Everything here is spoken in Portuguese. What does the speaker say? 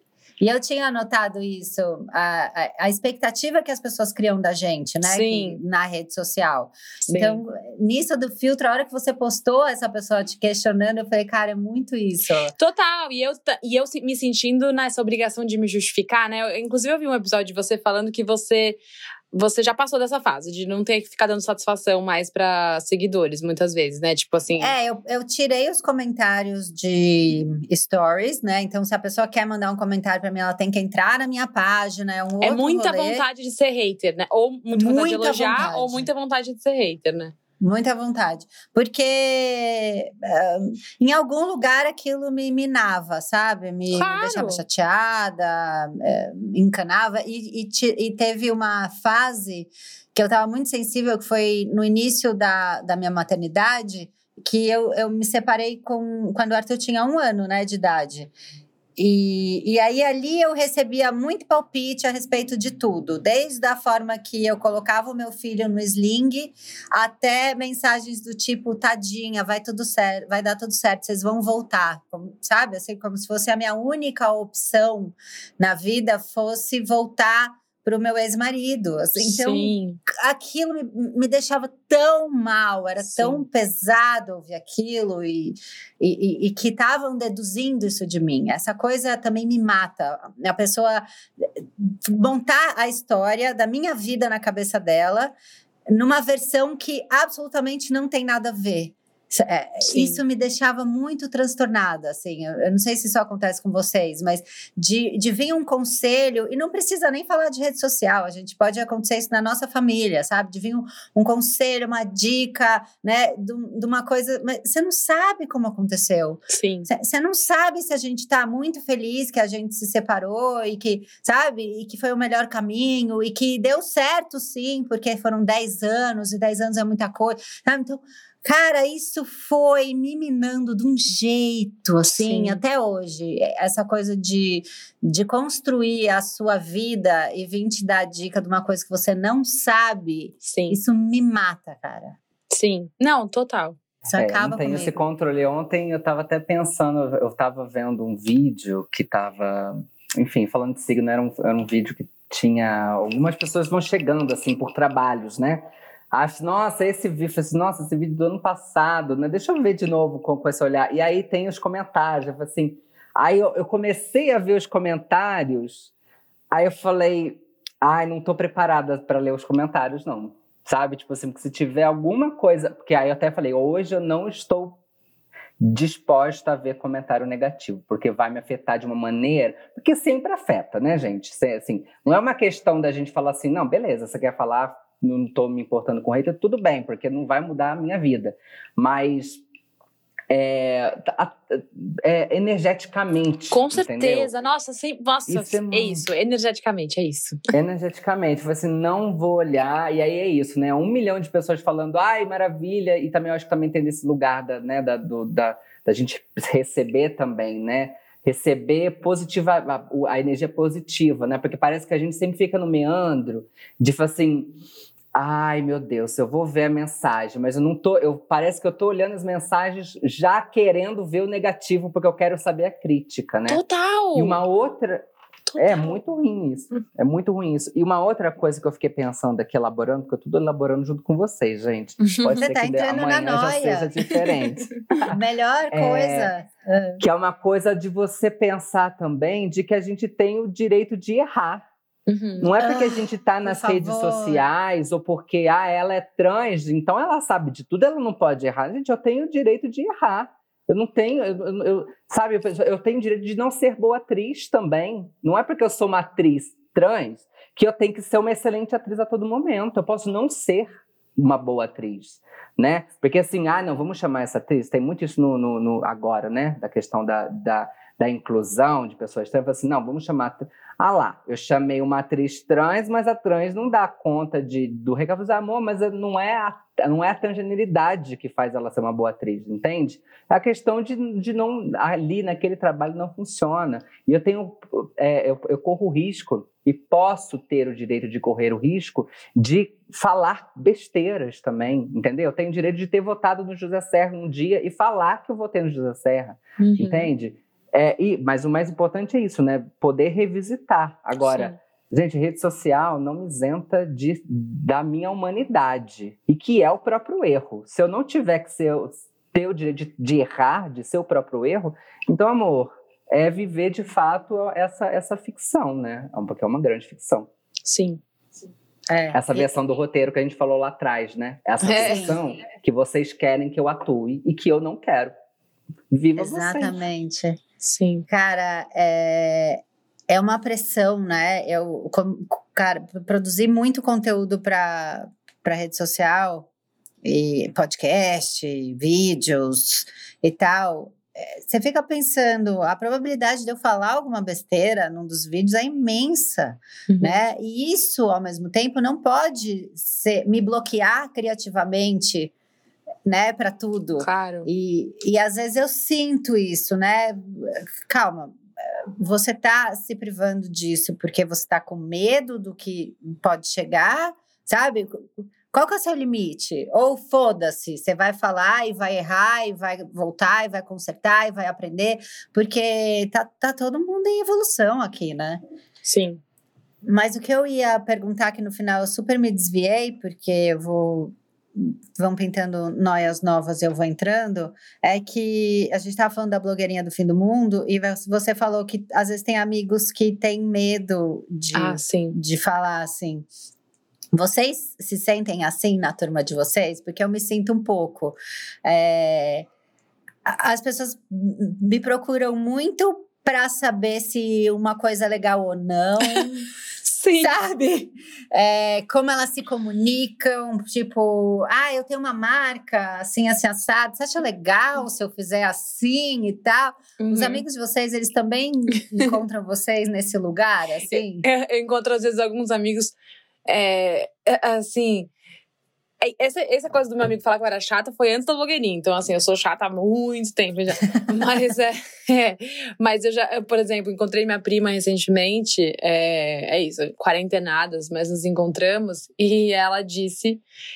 E eu tinha anotado isso, a, a, a expectativa que as pessoas criam da gente, né? Sim. Que- na rede social. Sim. Então, nisso do filtro, a hora que você postou essa pessoa te questionando, eu falei, cara, é muito isso. Total, e eu, e eu me sentindo nessa obrigação de me justificar, né? Eu- inclusive, eu vi um episódio de você falando que você você já passou dessa fase de não ter que ficar dando satisfação mais pra seguidores, muitas vezes, né? Tipo assim. É, eu, eu tirei os comentários de stories, né? Então, se a pessoa quer mandar um comentário pra mim, ela tem que entrar na minha página, é um É muita rolê. vontade de ser hater, né? Ou muita vontade de Muita elogiar, vontade. ou muita vontade de ser hater, né? Muita vontade. Porque ah, em algum lugar aquilo me minava, sabe? Me, me Claro. deixava chateada, me encanava. E, e ti- e teve uma fase que eu estava muito sensível, que foi no início da, da minha maternidade, que eu, eu me separei com, quando o Arthur tinha um ano né, de idade. E, e aí ali eu recebia muito palpite a respeito de tudo, desde a forma que eu colocava o meu filho no sling, até mensagens do tipo, tadinha, vai tudo certo, vai dar tudo certo, vocês vão voltar, como, sabe? Assim, como se fosse a minha única opção na vida fosse voltar para o meu ex-marido. Assim, então, Sim. aquilo me, me, deixava tão mal, era Sim. tão pesado ouvir aquilo e, e, e, e que estavam deduzindo isso de mim. Essa coisa também me mata. A pessoa montar a história da minha vida na cabeça dela numa versão que absolutamente não tem nada a ver. É, isso me deixava muito transtornada, assim. Eu, eu, não sei se isso acontece com vocês, mas de, de vir um conselho, e não precisa nem falar de rede social, a gente pode acontecer isso na nossa família, sabe? De vir um, um conselho, uma dica, né? De, de, uma coisa. Mas você não sabe como aconteceu. Sim. Você não sabe se a gente está muito feliz que a gente se separou e que, sabe? E que foi o melhor caminho e que deu certo, sim, porque foram 10 anos e 10 anos é muita coisa. Sabe? Então Cara, isso foi me minando de um jeito, assim, Sim. até hoje. Essa coisa de, de construir a sua vida e vir te dar dica de uma coisa que você não sabe. Sim. Isso me mata, cara. Sim. Não, total. Isso é, acaba não tenho comigo. esse controle. Ontem eu tava até pensando, eu tava vendo um vídeo que tava, enfim, falando de signo, era um, era um vídeo que tinha. Algumas pessoas vão chegando, assim, por trabalhos, né? Acho, nossa, esse vídeo, assim, nossa, esse vídeo do ano passado, né? Deixa eu ver de novo com, com esse olhar. E aí tem os comentários, assim. Aí eu, eu, comecei a ver os comentários, aí eu falei, ai, não tô preparada para ler os comentários, não. Sabe? Tipo assim, porque se tiver alguma coisa. Porque aí eu até falei, hoje eu não estou disposta a ver comentário negativo, porque vai me afetar de uma maneira, porque sempre afeta, né, gente? Assim, não é uma questão da gente falar assim, não, beleza, você quer falar não estou me importando com hater, tudo bem, porque não vai mudar a minha vida. Mas é, é, energeticamente. Com certeza, entendeu? nossa, sim, nossa, isso é, é, isso, energeticamente, é isso. Energeticamente, você assim, não vou olhar, e aí é isso, né? Um milhão de pessoas falando, ai, maravilha, e também eu acho que também tem nesse lugar da, né, da, do, da, da gente receber também, né? Receber positiva, a, energia positiva, né? Porque parece que a gente sempre fica no meandro de assim, ai meu Deus, eu vou ver a mensagem, mas eu não tô, eu parece que eu tô olhando as mensagens já querendo ver o negativo porque eu quero saber a crítica, né? Total. E uma outra é muito ruim isso. É muito ruim isso. E uma outra coisa que eu fiquei pensando aqui, elaborando, porque eu tudo elaborando junto com vocês, gente. Pode Você ser tá que amanhã já seja diferente. Melhor é, coisa. É, que é uma coisa de você pensar também de que a gente tem o direito de errar. Uhum. Não é porque a ah, gente está nas redes sociais ou porque ah, ela é trans, então ela sabe de tudo, ela não pode errar. Gente, eu tenho o direito de errar. Eu não tenho, eu, eu, sabe, eu tenho direito de não ser boa atriz também. Não é porque eu sou uma atriz trans que eu tenho que ser uma excelente atriz a todo momento. Eu posso não ser uma boa atriz, né? Porque assim, ah, não, vamos chamar essa atriz. Tem muito isso no, no, no agora, né? Da questão da, da, da inclusão de pessoas trans. Assim, não, vamos chamar. Ah lá, eu chamei uma atriz trans, mas a trans não dá conta de, do recado. Amor, mas não é, a, não é a transgeneridade que faz ela ser uma boa atriz, entende? É a questão de, de não. Ali, naquele trabalho, não funciona. E eu tenho. É, eu, eu corro o risco, e posso ter o direito de correr o risco de falar besteiras também, entendeu? Eu tenho o direito de ter votado no José Serra um dia e falar que eu votei no José Serra, uhum. entende? É, e, mas o mais importante é isso, né? Poder revisitar. Agora, Sim. gente, rede social não me isenta de, da minha humanidade. E que é o próprio erro. Se eu não tiver que ser, ter o direito de, de errar, de ser o próprio erro, então, amor, é viver de fato essa, essa ficção, né? É porque é uma grande ficção. Sim. É, essa versão do roteiro que a gente falou lá atrás, né? Essa é. versão que vocês querem que eu atue e que eu não quero. Viva Exatamente. Vocês. Sim. Cara, é, é uma pressão, né? Eu, cara, produzir muito conteúdo para rede social, e podcast, vídeos e tal. É, você fica pensando, a probabilidade de eu falar alguma besteira num dos vídeos é imensa, uhum. né? E isso, ao mesmo tempo, não pode ser, me bloquear criativamente né, para tudo. Claro. E, e às vezes eu sinto isso, né? Calma, você tá se privando disso porque você tá com medo do que pode chegar, sabe? Qual que é o seu limite? Ou foda-se, você vai falar e vai errar, e vai voltar, e vai consertar, e vai aprender, porque tá, tá todo mundo em evolução aqui, né? Sim. Mas o que eu ia perguntar aqui no final, eu super me desviei, porque eu vou. Vão pintando noias novas e eu vou entrando. É que a gente estava falando da blogueirinha do fim do mundo, e você falou que às vezes tem amigos que têm medo de, Ah, de falar assim. Vocês se sentem assim na turma de vocês? Porque eu me sinto um pouco. É, As pessoas me procuram muito para saber se uma coisa é legal ou não, Sim. sabe? É, como elas se comunicam, tipo, ah, eu tenho uma marca assim, assim, assado. Você acha legal se eu fizer assim e tal? Os Uhum. amigos de vocês, eles também encontram vocês nesse lugar, assim? É, Eu encontro, às vezes, alguns amigos, é, é, assim... Essa, essa coisa do meu amigo falar que eu era chata foi antes da blogueirinha. Então, assim, eu sou chata há muito tempo já. Mas, é, é, mas eu já, eu, por exemplo, encontrei minha prima recentemente. É, é isso, quarentenadas, mas nos encontramos. E ela disse...